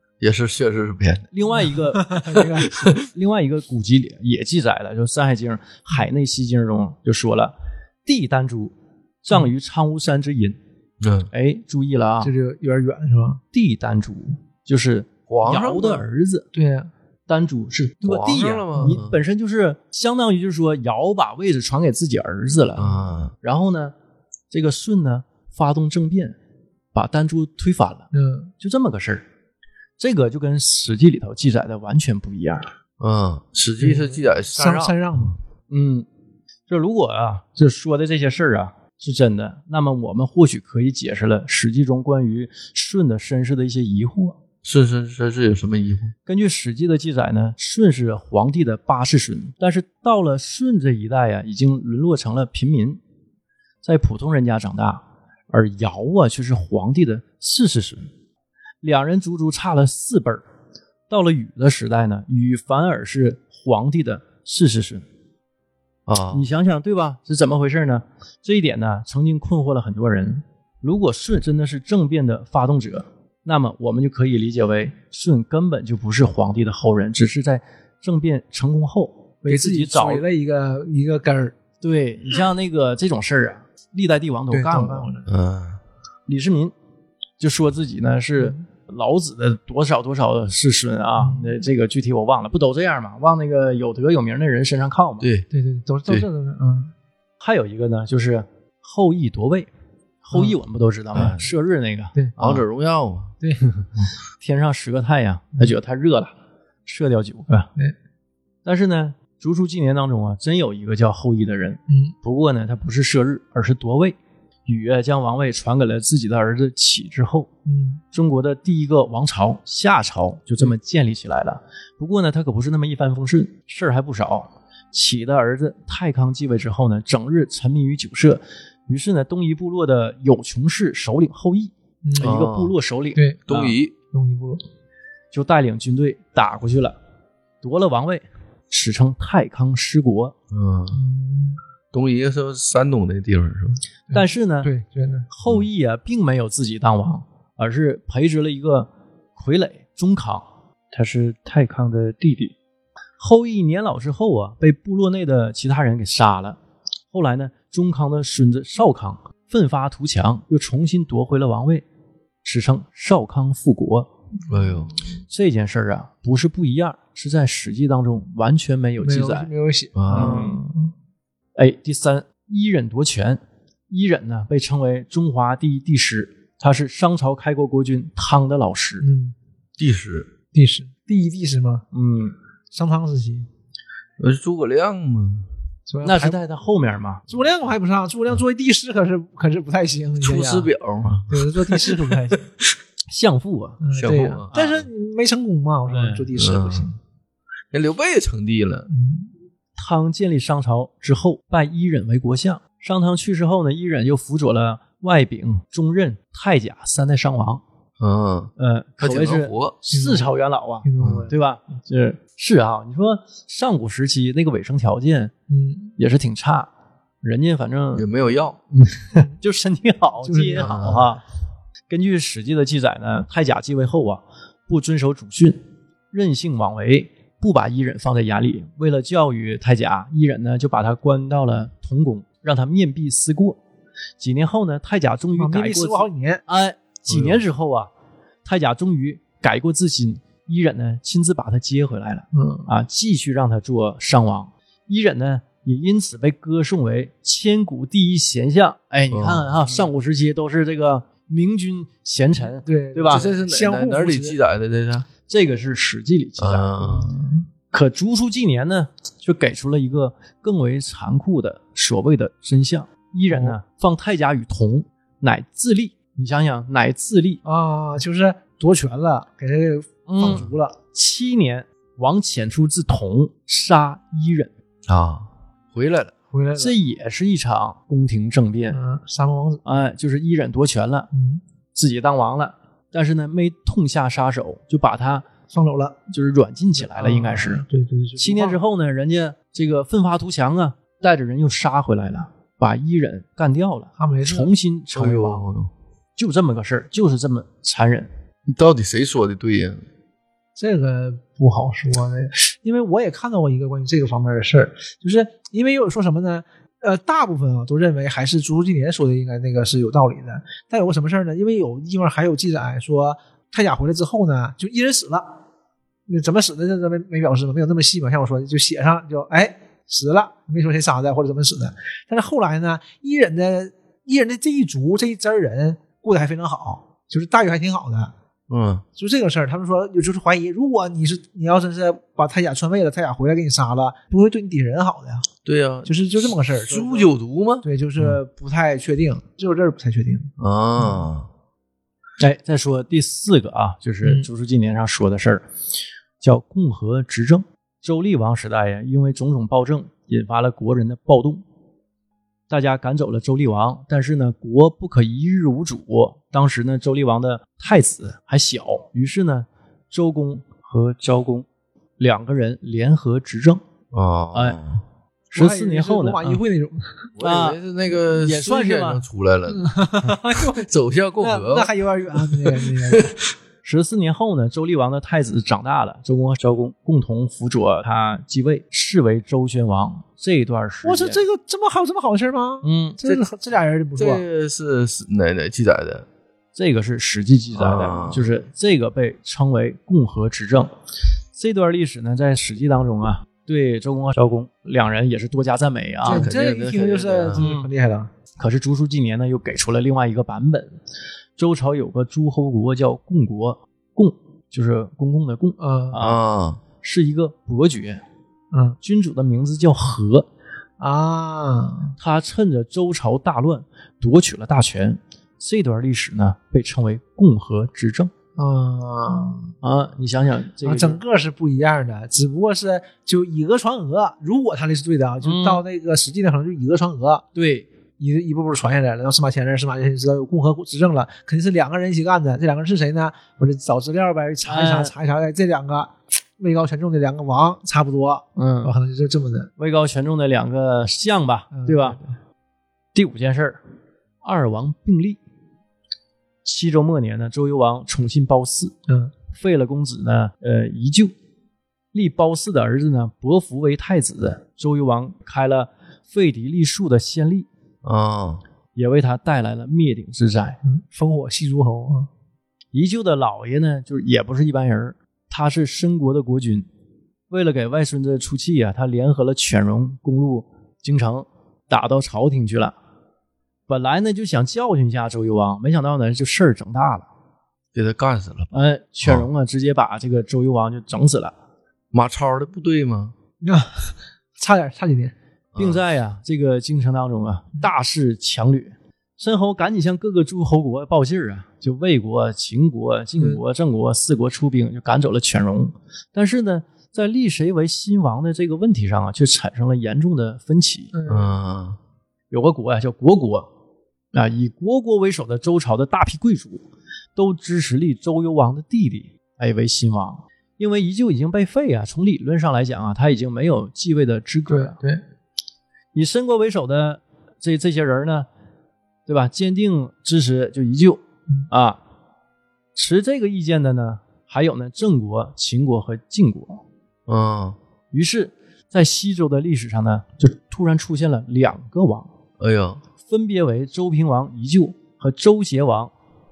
也是确实是编的。另外一个另外一个古籍里也记载了，就《山海经·海内西经》中就说了，帝丹朱葬于苍梧山之阴。嗯，哎，注意了啊这，就有点远是吧？帝丹朱就是皇上尧的吗儿子。对呀，丹朱是对吧皇帝上呀了吗你本身就是相当于就是说尧把位置传给自己儿子了啊，然后呢，这个舜呢发动政变，把丹朱推翻了，嗯，就这么个事儿。这个就跟《史记》里头记载的完全不一样。嗯，《史记》是记载禅山让，山让嘛，嗯，就如果啊，这说的这些事儿啊是真的，那么我们或许可以解释了《史记》中关于舜的身世的一些疑惑。是是是是有什么疑惑？根据《史记》的记载呢，舜是皇帝的八世孙，但是到了舜这一代啊，已经沦落成了平民，在普通人家长大，而尧啊却是皇帝的四世孙，两人足足差了四辈儿。到了禹的时代呢，禹反而是皇帝的四世孙，啊，你想想对吧？是怎么回事呢？这一点呢，曾经困惑了很多人。如果舜真的是政变的发动者，那么我们就可以理解为舜根本就不是皇帝的后人，只是在政变成功后为给自自己找毁了一个一个根儿，对你像那个这种事儿啊，历代帝王都对干都过。的嗯李世民就说自己呢是嗯老子的多少多少世孙啊，那这个具体我忘了，不都这样吗？往那个有德有名的人身上靠吗？对，对对，都都对这都是嗯还有一个呢，就是后羿夺位。后羿我们不都知道吗？嗯射日那个，对啊王者荣耀嘛，对，天上十个太阳，他觉得太热了，嗯射掉九个。对，但是呢，竹书纪年当中啊，真有一个叫后羿的人，嗯，不过呢，他不是射日，而是夺位。禹啊将王位传给了自己的儿子启之后，嗯中国的第一个王朝夏朝就这么建立起来了。不过呢，他可不是那么一帆风顺，事儿还不少。启的儿子太康继位之后呢，整日沉迷于酒色，于是呢，东夷部落的有穷氏首领后羿，一嗯，啊个部落首领，对，东夷东夷部落，就带领军队打过去了，夺了王位，史称太康失国。嗯，嗯，东夷是山东那地方是吧？嗯但是呢，对，真的，后羿啊，并没有自己当王，而是培植了一个傀儡中康，他是太康的弟弟。后羿年老之后啊，被部落内的其他人给杀了。后来呢，中康的孙子少康奋发图强，又重新夺回了王位，史称少康复国。哎呦，这件事儿啊，不是不一样，是在《史记》当中完全没有没记有载没。有写，啊，嗯，哎，第三，伊忍夺权。伊忍呢，被称为中华第一帝师，他是商朝开国国君汤的老师。嗯，帝师，帝师，第一帝师嘛，嗯，商汤时期，呃，诸葛亮嘛，是吧那是还在他后面嘛？诸葛亮我还不上，诸葛亮作为帝师可是可是不太行，你想出想师，表嘛，对，做帝师可不太行，相父啊，嗯相对互呀啊，但是你没成功嘛，我说对做帝师不行，人刘备也称帝了，嗯汤建立商朝之后，拜伊忍为国相。商汤去世后呢，伊忍又辅佐了外丙、中任、太甲三代商王，嗯，呃，可他谓挺是能活，四朝元老啊，听懂了，对吧？是是啊，你说上古时期那个卫生条件嗯，也是挺差，人家反正也没有药，就身体好，就是记忆好啊。根据《史记》的记载呢，太甲继位后啊，不遵守主训，任性妄为，不把伊忍放在眼里。为了教育太甲，伊忍呢就把他关到了童宫，让他面壁思过。几年后呢，太甲终于啊改过面壁自思过好几年，哎，几年之后啊，太甲终于改过自新，伊忍呢亲自把他接回来了。嗯啊，继续让他做商王。伊忍呢，也因此被歌颂为千古第一贤相。哎，你看看啊，上古时期都是这个明君贤臣，对对吧这是哪相哪互哪里记载的？这是这个是《史记》里记载。啊，可竹书纪年呢，就给出了一个更为残酷的所谓的真相：伊忍呢，放太甲与同，乃自立。你想想，乃自立啊，就是夺权了，给他给放嗯逐了，七年，王遣出自同，杀伊忍。啊，回来了，回来了，这也是一场宫廷政变。嗯，沙漠王子，哎，就是伊忍夺权了，嗯，自己当王了，但是呢，没痛下杀手，就把他放走了，就是软禁起来了，应该是啊。对对对，七年之后，后呢，人家这个奋发图强啊，带着人又杀回来了，把伊忍干掉了，他没事，重新成哎为呦王，就这么个事儿，就是这么残忍。你到底谁说的对呀？这个不好说的，因为我也看到过一个关于这个方面的事儿，就是因为有说什么呢？呃，大部分啊都认为还是朱纪年说的应该那个是有道理的，但有个什么事儿呢？因为有地方还有记载说太甲回来之后呢，就一人死了，那怎么死的？这咱没没表示嘛，没有那么细嘛。像我说的，就写上就哎死了，没说谁杀的或者怎么死的。但是后来呢，伊人的伊人的这一族这一支儿人过得还非常好，就是待遇还挺好的。嗯，就这个事儿，他们说有就是怀疑，如果你是你要真是把太甲篡位了，太甲回来给你杀了，不会对你敌人好的呀。对呀，就是就这么个事儿。诛九族吗？对，就是不太确定，就是这儿不太确定。啊，哎，再说第四个啊，就是《嗯竹书纪年》上说的事儿，叫共和执政。周厉王时代呀，因为种种暴政，引发了国人的暴动，大家赶走了周厉王，但是呢，国不可一日无主。当时呢，周厉王的太子还小，于是呢，周公和昭公两个人联合执政。啊，哎，十四年后呢，我还以为是罗马议会那种，我以为是那个也算是吧孙先生出来了， 嗯哎走向共那和那还有点远。啊那个那个，十四年后呢，周厉王的太子长大了，周公和昭公共同辅佐他继位，是为周宣王。这一段时间，我说这个这么好这么好的事儿吗？嗯，这个这俩人真不错。这是是哪哪记载的？这个是《史记》记载的，啊就是这个被称为共和执政。这段历史呢，在《史记》当中啊，对周公和昭公两人也是多加赞美啊这。这肯定一听就是嗯这肯定很厉害的。可是竹书纪年呢，又给出了另外一个版本。周朝有个诸侯国叫共国，共就是公共的共，嗯啊，是一个伯爵，嗯君主的名字叫和。啊，他趁着周朝大乱夺取了大权，这段历史呢被称为共和执政啊，啊。你想想这个啊，就整个是不一样的，只不过是就以讹传讹。如果他这是对的啊，就嗯到那个实际的可能就以讹传讹，对一一步步传下来了。然后司马迁这，司马迁知道有共和执政了，肯定是两个人一起干的。这两个人是谁呢？我就找资料呗，查一查，哎查一查呗。这两个位高权重的两个王差不多，我嗯，可能就这么的，位高权重的两个相吧，嗯对吧？？第五件事儿，二王并立。西周末年呢，周幽王宠信褒姒，嗯废了公子呢，呃，宜臼，立褒姒的儿子呢，伯服为太子。周幽王开了废嫡立庶的先例，啊，也为他带来了灭顶之灾。嗯，烽火戏诸侯嗯啊，宜臼的姥爷呢，就是也不是一般人儿，他是申国的国君。为了给外孙子出气啊，他联合了犬戎攻入京城，打到朝廷去了。本来呢就想教训一下周幽王，没想到呢就事儿整大了。给他干死了吧？呃，犬戎啊直接把这个周幽王就整死了，马超的部队吗？你看，差点差几年，并在呀、这个京城当中啊嗯大肆强掠。申侯赶紧向各个诸侯国报信儿啊，就魏国、秦国、嗯晋国、郑国四国出兵，就赶走了犬戎。但是呢，在立谁为新王的这个问题上啊，却产生了严重的分歧。嗯嗯有个国呀、叫国国啊，以国国为首的周朝的大批贵族都支持立周幽王的弟弟哎为新王，因为依旧已经被废啊，从理论上来讲啊，他已经没有继位的资格对啊了。对，以申国为首的这这些人呢，对吧？坚定支持就依旧嗯啊，持这个意见的呢，还有呢郑国、秦国和晋国。嗯，于是，在西周的历史上呢，就突然出现了两个王，哎呀，分别为周平王宜臼和周邪王